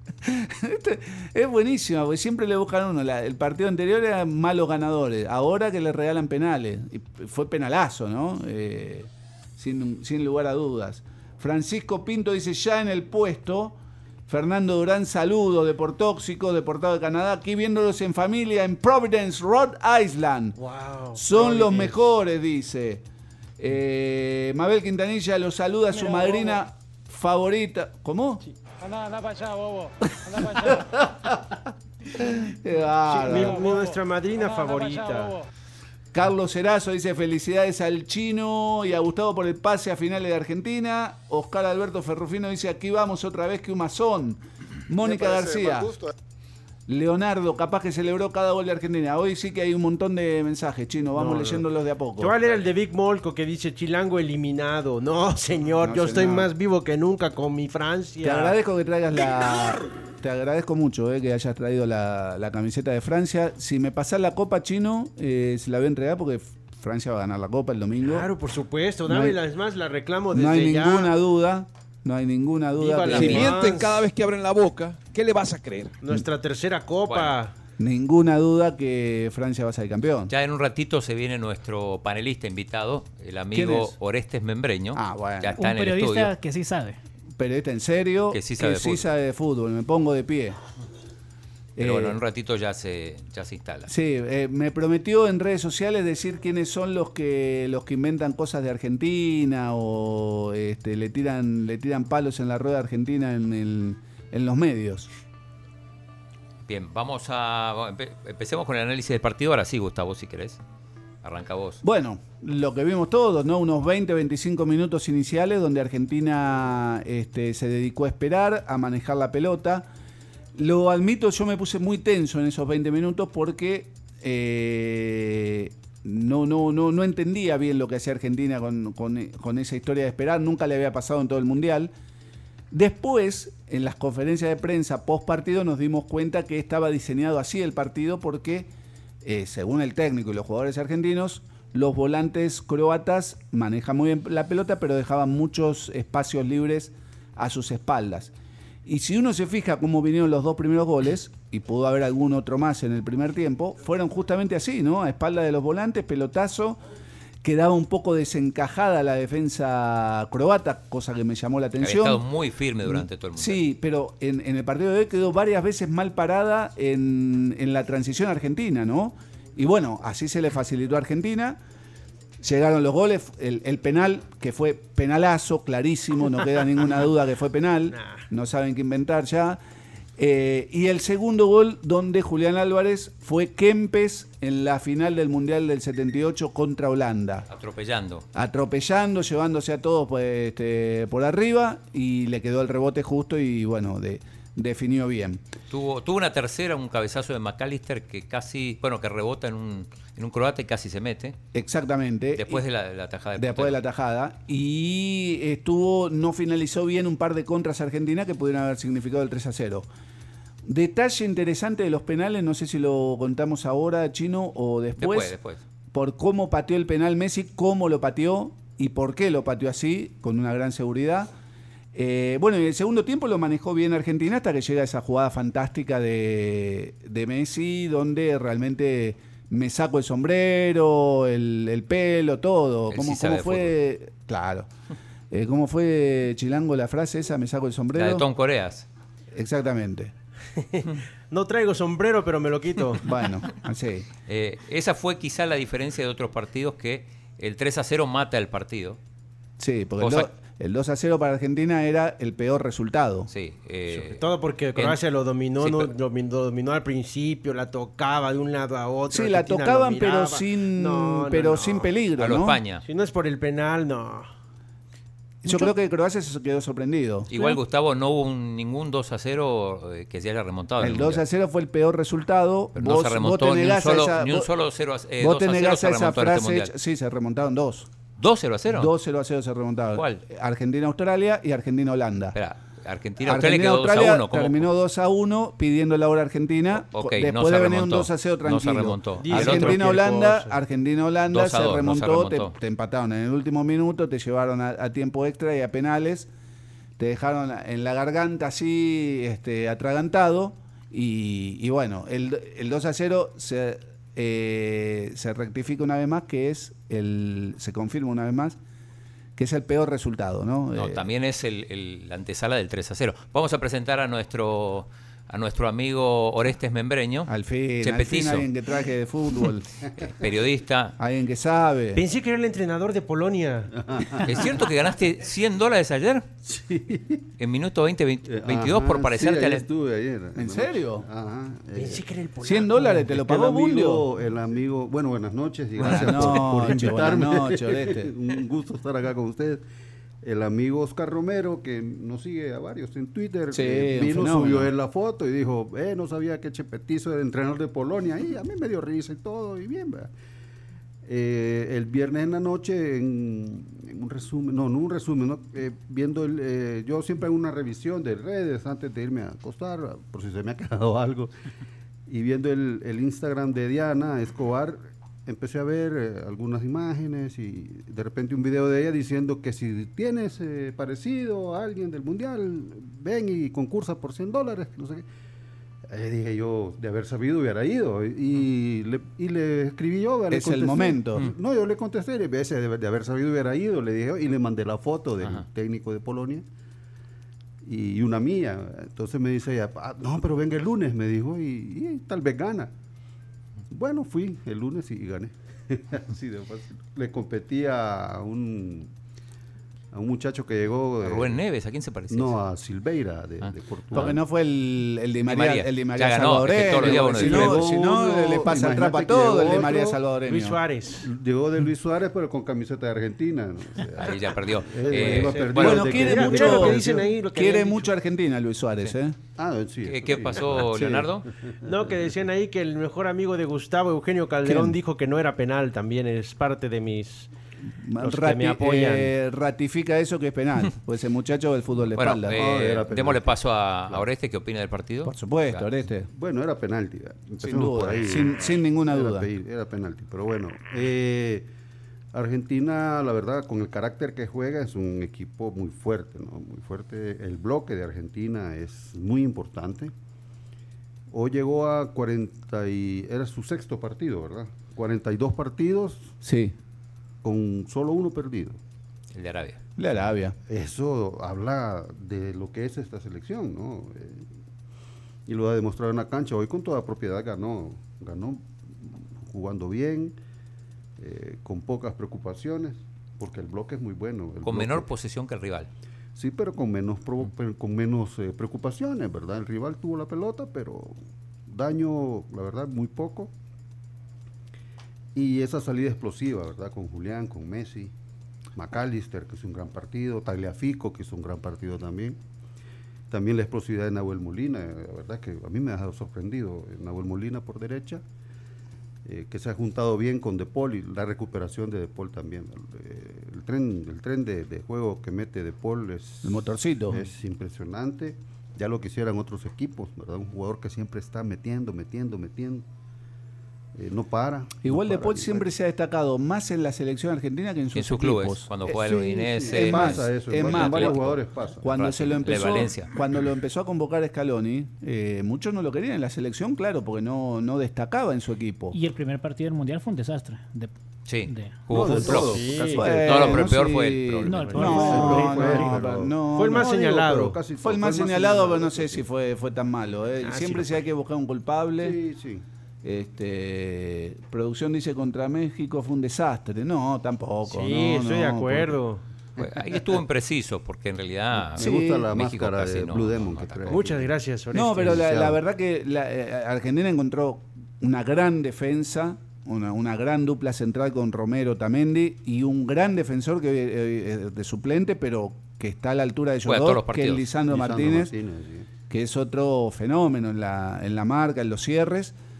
este es buenísimo, porque siempre le buscan uno. La- el partido anterior eran malos ganadores. Ahora que le regalan penales. Y p- fue penalazo, ¿no? Eh, sin, sin lugar a dudas. Francisco Pinto dice ya en el puesto. Fernando Durán, saludo, deportóxico, deportado de Canadá, aquí viéndolos en familia en Providence, Rhode Island. wow. Son los mejores, dice. Eh, Mabel Quintanilla los saluda a su madrina favorita. ¿Cómo? Anda, anda para allá, bobo. Anda para allá. Qué bárbaro. Mi- mi- nuestra madrina Anda, anda para allá, favorita. bobo. Carlos Cerazo dice felicidades al chino y a Gustavo por el pase a finales de Argentina. Oscar Alberto Ferrufino dice aquí vamos otra vez que un mazón. Mónica García. Leonardo, capaz que celebró cada gol de Argentina. Hoy sí que hay un montón de mensajes, chino. Vamos No, no. leyéndolos de a poco. Yo voy a leer el de Big Molco que dice Chilango eliminado. No, señor, No, yo estoy señor. más vivo que nunca con mi Te Francia. agradezco que traigas la. Te agradezco mucho eh, que hayas traído la, la camiseta de Francia. Si me pasás la copa chino, eh, se la voy a entregar porque Francia va a ganar la copa el domingo. Claro, por supuesto, No hay- dámela, es más, la reclamo desde no hay ya. ninguna duda. No hay ninguna duda. Viva la que- Si mienten cada vez que abren la boca, ¿qué le vas a creer? Ah. Nuestra tercera copa. Ninguna duda que Francia va a ser campeón. Ya en un ratito se viene nuestro panelista invitado, el amigo es? Orestes Membreño. Ya está Un en el estudio. periodista que sí sabe. Periodista en serio. Que sí sabe de fútbol. sabe de fútbol. Me pongo de pie. Pero Eh, bueno, en un ratito ya se, ya se instala. Sí, eh, me prometió en redes sociales decir quiénes son los que los que inventan cosas de Argentina o este, le tiran le tiran palos en la rueda argentina en, el- en los medios. Bien, vamos a. empe- empecemos con el análisis del partido. Ahora sí, Gustavo, si querés. Arranca vos. Bueno, lo que vimos todos, ¿no? Unos 20, 25 minutos iniciales donde Argentina este, se dedicó a esperar, a manejar la pelota. Lo admito, yo me puse muy tenso en esos 20 minutos porque eh, no, no, no, no entendía bien lo que hacía Argentina con, con- con esa historia de esperar. Nunca le había pasado en todo el Mundial. Después, en las conferencias de prensa post partido, nos dimos cuenta que estaba diseñado así el partido porque, eh, según el técnico y los jugadores argentinos, los volantes croatas manejan muy bien la pelota, pero dejaban muchos espacios libres a sus espaldas. Y si uno se fija cómo vinieron los dos primeros goles, y pudo haber algún otro más en el primer tiempo, fueron justamente así, ¿no? A espalda de los volantes, pelotazo, quedaba un poco desencajada la defensa croata, cosa que me llamó la Había atención. estado muy firme durante todo el mundo. Sí, pero en, en el partido de hoy quedó varias veces mal parada en, en la transición argentina, ¿no? Y bueno, así se le facilitó a Argentina. Llegaron los goles, el, el penal, que fue penalazo, clarísimo, no queda ninguna duda que fue penal, no saben qué inventar ya. Eh, y el segundo gol donde Julián Álvarez fue Kempes en la final del Mundial del 78 contra Holanda Atropellando. atropellando, llevándose a todos pues, este, por arriba y le quedó el rebote justo y bueno, de- definió bien. Tuvo, tuvo una tercera, un cabezazo de McAllister que casi. Bueno, que rebota en un, en un croata y casi se mete. Exactamente. Después Y- de la, de la tajada. del después de la tajada. Y estuvo, no finalizó bien un par de contras argentinas que pudieron haber significado el 3 a 0. Detalle interesante de los penales, no sé si lo contamos ahora, Chino, o después. Después, después. Por cómo pateó el penal Messi, cómo lo pateó y por qué lo pateó así, con una gran seguridad. Eh, bueno, en el segundo tiempo lo manejó bien Argentina hasta que llega esa jugada fantástica de, de Messi, donde realmente me saco el sombrero, el, el pelo, todo. Él ¿Cómo, sí sabe cómo de fue? Claro. Eh, ¿Cómo fue Chilango la frase esa? Me saco el sombrero. La de Tom Coreas. Exactamente. No traigo sombrero, pero me lo quito. Bueno, así. Eh, esa fue quizá la diferencia de otros partidos que el 3 a 0 mata el partido. Sí, porque el, Cosa- do- el 2 a 0 para Argentina era el peor resultado. Sí. eh, Todo porque Croacia lo dominó, Sí, no- pero- lo dominó, dominó al principio, la tocaba de un lado a otro. Sí, la Argentina lo tocaban, pero miraba. sin, No, no, pero no. sin peligro. a lo ¿no? España. Si no es por el penal, no. Yo creo que Croacia se quedó sorprendido. Igual, Gustavo, no hubo un- ningún 2 a 0 eh, que se haya remontado. en El 2 a Mundial. 0 fue el peor resultado. Pero no se remontó ni un negás a solo, esa- ni un vos- solo 0 a 0. vos te negás a esa remontó en este frase. mundial. hecha- sí, se remontaron dos. 2 0 a 0. 2 0 a 0 se remontaron. ¿Cuál? Argentina-Australia y Argentina-Holanda. Espera, Argentina, Australia quedó 2 Australia a 1. ¿cómo? terminó 2 a 1 pidiendo la hora Argentina. O- ok, después no se de venir un remontó, 2 a 0 no se tranquilo. remontó. Dice Argentina-Holanda, cualquier cosa. Argentina-Holanda Dos a se, dos, no se remontó, Te, remontó. te empataron en el último minuto, te llevaron a, a tiempo extra y a penales, te dejaron en la garganta así, este, atragantado. Y, y bueno, el, el 2 a 0 se, eh, se rectifica una vez más, que es el. se confirma una vez más, que es el peor resultado, ¿no? No, Eh, también es el, el- la antesala del 3 a 0. Vamos a presentar a nuestro a nuestro amigo Orestes Membreño. Al fin, al fin Chepetizo, alguien que traje de fútbol. periodista. alguien que sabe. Pensé que era el entrenador de Polonia. ¿Es cierto que ganaste 100 dólares ayer? Sí. En minuto 20, 20, 22 por Eh, parecerte ah, sí, al... ahí estuve ayer. ¿En serio? Ajá. eh, Pensé que era el polaco. 100 dólares, ¿te lo Es que el pagó amigo- Bulio? El amigo, bueno, buenas noches y Buenas gracias por- por, noches, buenas invitarme. noches, Oreste. Un gusto estar acá con ustedes. El amigo Oscar Romero, que nos sigue a varios en Twitter, Sí, eh, un vino, fenómeno. subió en la foto y dijo, eh, no sabía que Chepetizo era entrenador de Polonia. Y a mí me dio risa y todo, y bien, ¿verdad? Eh, el viernes en la noche, en, en un resumen, no, no un resumen, ¿no? Eh, viendo, el, eh, yo siempre hago una revisión de redes antes de irme a acostar, por si se me ha quedado algo, y viendo el, el Instagram de Diana Escobar, empecé a ver eh, algunas imágenes y de repente un video de ella diciendo que si tienes eh, parecido a alguien del Mundial, ven y concursa por 100 dólares, que no sé qué. Ahí dije yo, de haber sabido hubiera ido. Y, le, y le escribí yo. le Es el contesté. momento. Mm. No, yo le contesté, le ese de, de haber sabido hubiera ido, le dije, y le mandé la foto del técnico de Polonia y una mía. Entonces me dice ella, "Ah, no, pero venga el lunes, me dijo, y, y tal vez gana. Bueno, fui el lunes y gané. Así de fácil. Le competí a un, a un muchacho que llegó. ¿A eh, Rubén Neves? ¿A quién se parecía? No, a Silveira de, de Portugal. Porque no fue el, el de Di María, María. el de Ya María ganó, es que Salvadoreño. todos los días uno si, diferente. no, si no, Uno, le pasa el trapo imagínate a que todo el de llegó María otro, Salvadoreño. Luis Suárez. Llegó de Luis Suárez, pero con camiseta de Argentina. ¿no? O sea, Ahí ya perdió. Eh, iba perdido Bueno, desde quiere que- Mira, mucho, mira lo que dicen ahí, lo que quiere habían mucho Argentina Luis Suárez, ¿eh? Ah, sí, ¿Qué, eso qué sí. pasó, Sí. Leonardo? No, que decían ahí que el mejor amigo de Gustavo, Eugenio Calderón, ¿Quién? dijo que no era penal. También es parte de mis. Los que me Rati- apoyan. eh, ratifica eso que es penal, pues ese muchacho del fútbol de Bueno, espalda. eh, No, era penal. démosle paso a, a Oreste, ¿qué opina del partido? Por supuesto, Oreste. Bueno, era penalti. Sin Empecemos por duda, ahí. sin, sin ninguna Era duda. pe- Era penalti, pero bueno. eh, Argentina, la verdad, con el carácter que juega, es un equipo muy fuerte, ¿no? Muy fuerte. El bloque de Argentina es muy importante. Hoy llegó a 40 y... Era su sexto partido, ¿verdad? 42 partidos Sí, con solo uno perdido. El de Arabia. la Arabia. Eso habla de lo que es esta selección, ¿no? Eh, y lo ha demostrado en la cancha. Hoy con toda propiedad ganó, ganó jugando bien, eh, con pocas preocupaciones, porque el bloque es muy bueno. el Con menor Mm. bloque- posesión que el rival. Sí, pero con menos, provo- pero con menos eh, preocupaciones, ¿verdad? El rival tuvo la pelota, pero daño, la verdad, muy poco. Y esa salida explosiva, ¿verdad? Con Julián, con Messi, McAllister, que hizo un gran partido, Tagliafico, que hizo un gran partido también. También la explosividad de Nahuel Molina, eh, la verdad que a mí me ha dejado sorprendido. eh, Nahuel Molina por derecha, eh, que se ha juntado bien con De Paul y la recuperación de De Paul también. Eh, el tren, el tren de, de juego que mete De Paul es, El motorcito. es impresionante. Ya lo quisieran otros equipos, ¿verdad? Un jugador que siempre está metiendo, metiendo, metiendo. Eh, no para. Igual no De para, Paul no siempre para. se ha destacado más en la selección argentina que en sus, En sus equipos. clubes, cuando Eh, juega sí, el sí, Udinese. es en- más, eso, es en más, varios por- jugadores pasa. Cuando se lo De empezó, Valencia. cuando lo empezó a convocar Scaloni, eh, muchos no lo querían en la selección, claro, porque no, no destacaba en su equipo. Y el primer partido del Mundial fue un desastre. De- Sí, de- jugó No, un de flop. todo, casi Bueno, que- No, lo peor- peor sí. fue el problema. No, el No, problema no, fue él, no, pero- no, Fue el no, más digo, señalado. pero casi Fue el más señalado, pero no sé si fue, fue tan malo. ¿eh? Ah, Siempre sí. se hay que buscar un Sí, culpable. sí. Este, producción dice contra México fue un desastre. No, tampoco. Sí, no, estoy de no, acuerdo. Bueno, Pues, Ahí estuvo impreciso, porque en realidad. Me Sí, gusta la México máscara casi de no- Blue no Demon que atacó. trae. Muchas gracias, Oreste. No, pero la, Demasiado. la verdad que la, eh, Argentina encontró una gran defensa, una, una gran dupla central con Romero Tamendi y un gran defensor que eh, eh, de suplente, pero que está a la altura de ellos Juega dos, todos los que es partidos. Lisandro, Lisandro Martínez, sí. que es otro fenómeno en la, en la marca, en los cierres.